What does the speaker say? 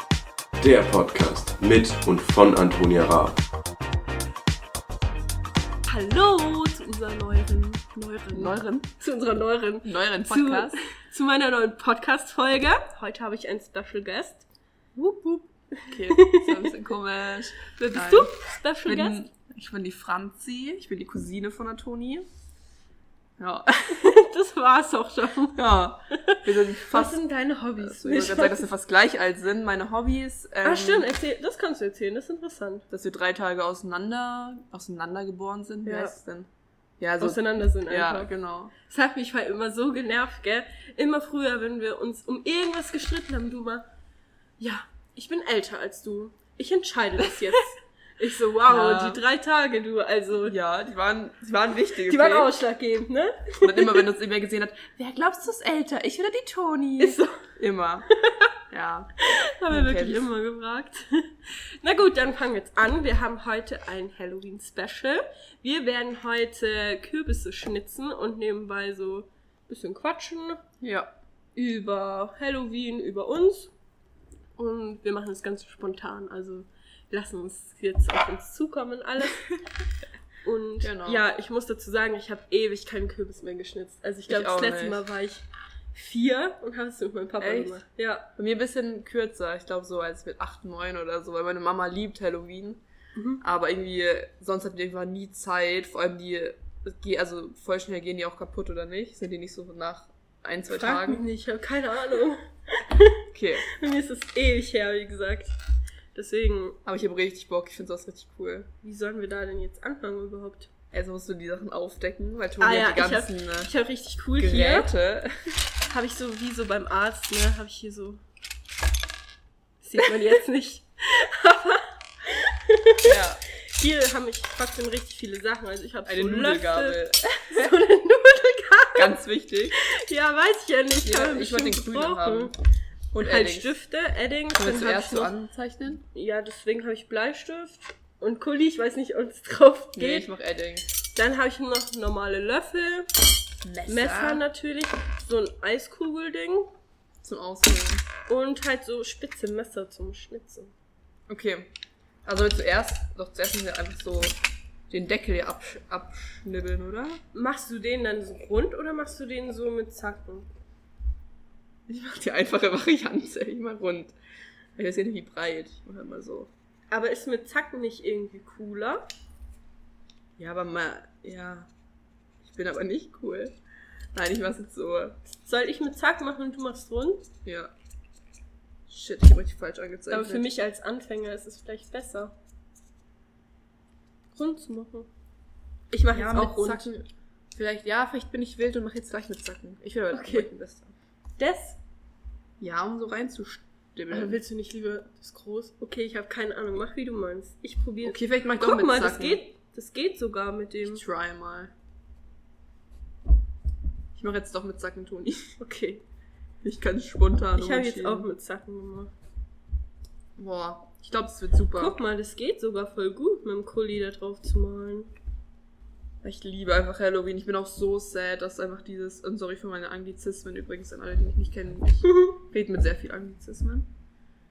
Der Podcast mit und von Antonia Raab. Hallo zu unserer neueren, neueren, Neueren? zu unserer neueren, Neueren zu, Podcast. zu meiner neuen Podcast-Folge. Heute habe ich einen Special Guest. Wupp, wupp. Okay, das ist ein bisschen komisch. Wer bist Nein. du? Ich Special bin, ich bin die Franzi, ich bin die Cousine von der Toni. Ja, Guest? Das war's auch schon. ja. Wir sind Was fast. sind deine Hobbys? Ich wollte gerade sagen, dass wir fast gleich alt sind. Meine Hobbys. Ähm, ah, stimmt, erzähl, das kannst du erzählen, das ist interessant. Dass wir drei Tage auseinander, auseinander geboren sind. Ja. Wie heißt es denn? Ja, so. Auseinander sind Also, ja, einfach. genau. Das hat mich halt immer so genervt, gell? Immer früher, wenn wir uns um irgendwas gestritten haben, du mal, ja, ich bin älter als du. Ich entscheide das jetzt. ich so, wow, Ja. die drei Tage, du, also. Ja, die waren, die waren wichtig. Die waren okay? ausschlaggebend, ne? Und dann immer, wenn uns irgendwer gesehen hat, wer glaubst du ist älter? Ich oder die Toni? Ist so. Immer. Ja. Haben wir Man wirklich kennt's. immer gefragt. Na gut, dann fangen wir jetzt an. Wir haben heute ein Halloween-Special. Wir werden heute Kürbisse schnitzen und nebenbei so ein bisschen quatschen Ja. über Halloween, über uns. Und wir machen das ganz spontan. Also wir lassen uns jetzt auf uns zukommen alles. Und Genau. ja, ich muss dazu sagen, ich habe ewig keinen Kürbis mehr geschnitzt. Also ich Ich glaube, das auch letzte nicht. Mal war ich vier und habe es mit meinem Papa Echt? gemacht. Ja. Bei mir ein bisschen kürzer, ich glaube so als mit 8, 9 oder so, weil meine Mama liebt Halloween. Mhm. Aber irgendwie, sonst hatten wir irgendwann nie Zeit. Vor allem die, es geht- also voll schnell gehen die auch kaputt oder nicht? Sind die nicht so nach ein, zwei Frag mich Tagen? nicht, ich habe keine Ahnung. Okay, Bei mir ist es ewig her, wie gesagt. Deswegen, aber ich habe richtig Bock, ich finde sowas richtig cool. wie sollen wir da denn jetzt anfangen überhaupt? Also musst du die Sachen aufdecken, weil Toni Ah ja, hat die ich hab- ganzen äh, Ich habe richtig cool hier. Geräte. Habe ich so wie so beim Arzt, ne? Habe ich hier so. Sieht man jetzt nicht. ja, Hier haben ich trotzdem richtig viele Sachen. Also ich habe eine so Löffel. Nudelgabel. So eine Nudelgabel. Ganz wichtig. Ja, weiß ich ja nicht. Kann Ja, man ich wollte den bestimmt grünen haben. gebrauchen. Und halt Eddings. Stifte, Eddings. Können dann wir hab zuerst ich so noch- anzeichnen? Ja, deswegen habe ich Bleistift und Kuli. Ich weiß nicht, ob es drauf geht. Nee, ich mach Eddings. Dann habe ich noch normale Löffel, Messer. Messer natürlich, so ein Eiskugelding Zum Aushöhlen. und halt so spitze Messer zum Schnitzen. Okay. Also zuerst, doch zuerst müssen wir einfach so den Deckel hier absch abschnibbeln, oder? Machst du den dann so rund oder machst du den so mit Zacken? Ich mach die einfache Variante, ich mach rund. Ich weiß ja nicht, wie breit. Ich mach immer so. Aber ist mit Zacken nicht irgendwie cooler? Ja, aber mal, ja. Ich bin aber nicht cool. Nein, ich mach's jetzt so. Soll ich mit Zacken machen und du machst rund? Ja. Shit, ich hab richtig falsch angezeichnet. Aber für mich als Anfänger ist es vielleicht besser, rund zu machen. Ich mache ja, jetzt mit auch rund. Zacken. Vielleicht, ja, vielleicht bin ich wild und mach jetzt gleich mit Zacken. Ich will aber Okay. am besten. Das? Ja, um so Oder reinzustimmen. Äh, willst du nicht lieber das groß? Okay, ich habe keine Ahnung. Mach wie du meinst. Ich probiere. Okay, vielleicht mach ich doch Guck mit mal, Zacken. das geht, das geht sogar mit dem. Ich try mal. Ich mache jetzt doch mit Zacken, Toni. Okay. Ich kann spontan Ich habe jetzt umschieben. auch mit Zacken gemacht. Boah, ich glaube, es wird super. Guck mal, das geht sogar voll gut, mit dem Kuli da drauf zu malen. Ich liebe einfach Halloween. Ich bin auch so sad, dass einfach dieses... Und sorry für meine Anglizismen übrigens an alle, die mich nicht kennen. Ich rede mit sehr viel Anglizismen.